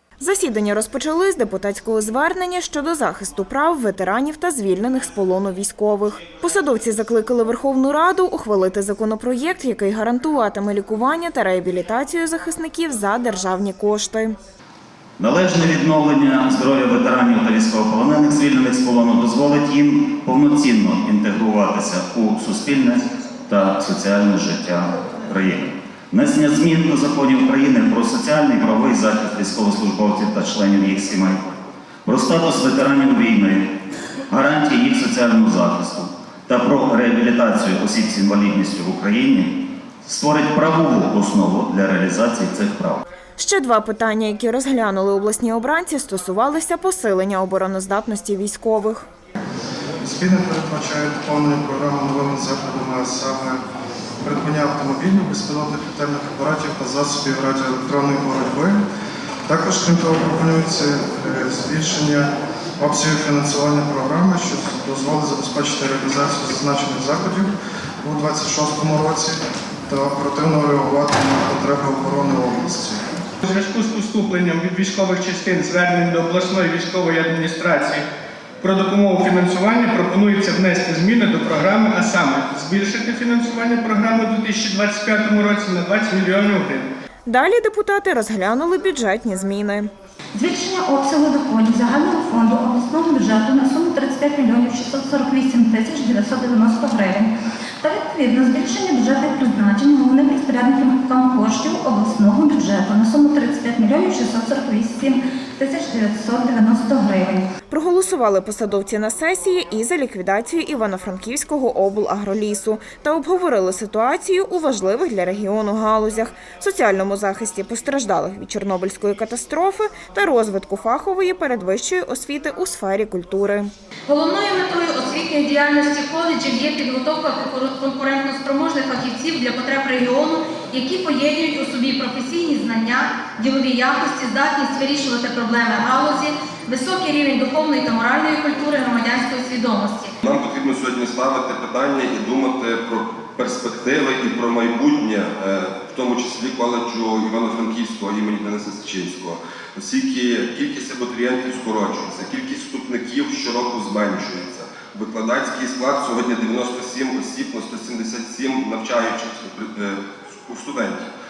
Засідання розпочали з депутатського звернення щодо захисту прав ветеранів та звільнених з полону військових. Посадовці закликали Верховну Раду ухвалити законопроєкт, який гарантуватиме лікування та реабілітацію захисників за державні кошти. Належне відновлення здоров'я ветеранів та військовополонених, звільнених з полону, дозволить їм повноцінно інтегруватися у суспільне та соціальне життя країни. Внесення змін до законів України про соціальний і правовий захист військовослужбовців та членів їх сімей, про статус ветеранів війни, гарантії їх соціального захисту та про реабілітацію осіб з інвалідністю в Україні створить правову основу для реалізації цих прав. Ще два питання, які розглянули обласні обранці, стосувалися посилення обороноздатності військових. Зміни передбачають повною програму новими заходами, саме придбання автомобілів, безпілотних літальних апаратів та засобів радіоелектронної боротьби. Також, крім того, пропонується е, збільшення обсягів фінансування програми, що дозволить забезпечити реалізацію зазначених заходів у 2026 році та оперативно реагувати на потреби оборони області. У зв'язку з поступленням від військових частин звернень до обласної військової адміністрації про допомогу фінансування пропонується внести зміни до програми, а саме збільшити фінансування програми у 2025 році на 20 мільйонів гривень. Далі депутати розглянули бюджетні зміни. Збільшення обсягу доходів загального фонду обласного бюджету на суму 35 мільйонів 648 тисяч 990 гривень та відповідно збільшення бюджетних призначень головним розпорядникам коштів обласного бюджету на суму 35 мільйонів 648 тисяч 990 гривень. Проголосували посадовці на сесії і за ліквідацію Івано-Франківського облагролісу та обговорили ситуацію у важливих для регіону галузях, соціальному захисті постраждалих від Чорнобильської катастрофи та розвитку фахової передвищої освіти у сфері культури. Головною метою освітньої діяльності коледжів є підготовка конкурентноспроможних фахівців для потреб регіону, які поєднують у собі професійні знання, ділові якості, здатність вирішувати проблеми галузі, високий рівень духовної та моральної культури громадянської свідомості. Нам потрібно сьогодні ставити питання і думати про перспективи і про майбутнє, е, в тому числі коледжу Івано-Франківського імені Дениса Сичинського. Оскільки кількість абітурієнтів скорочується, кількість вступників щороку зменшується. Викладацький склад сьогодні 97 осіб на 177 навчаючих е, студентів.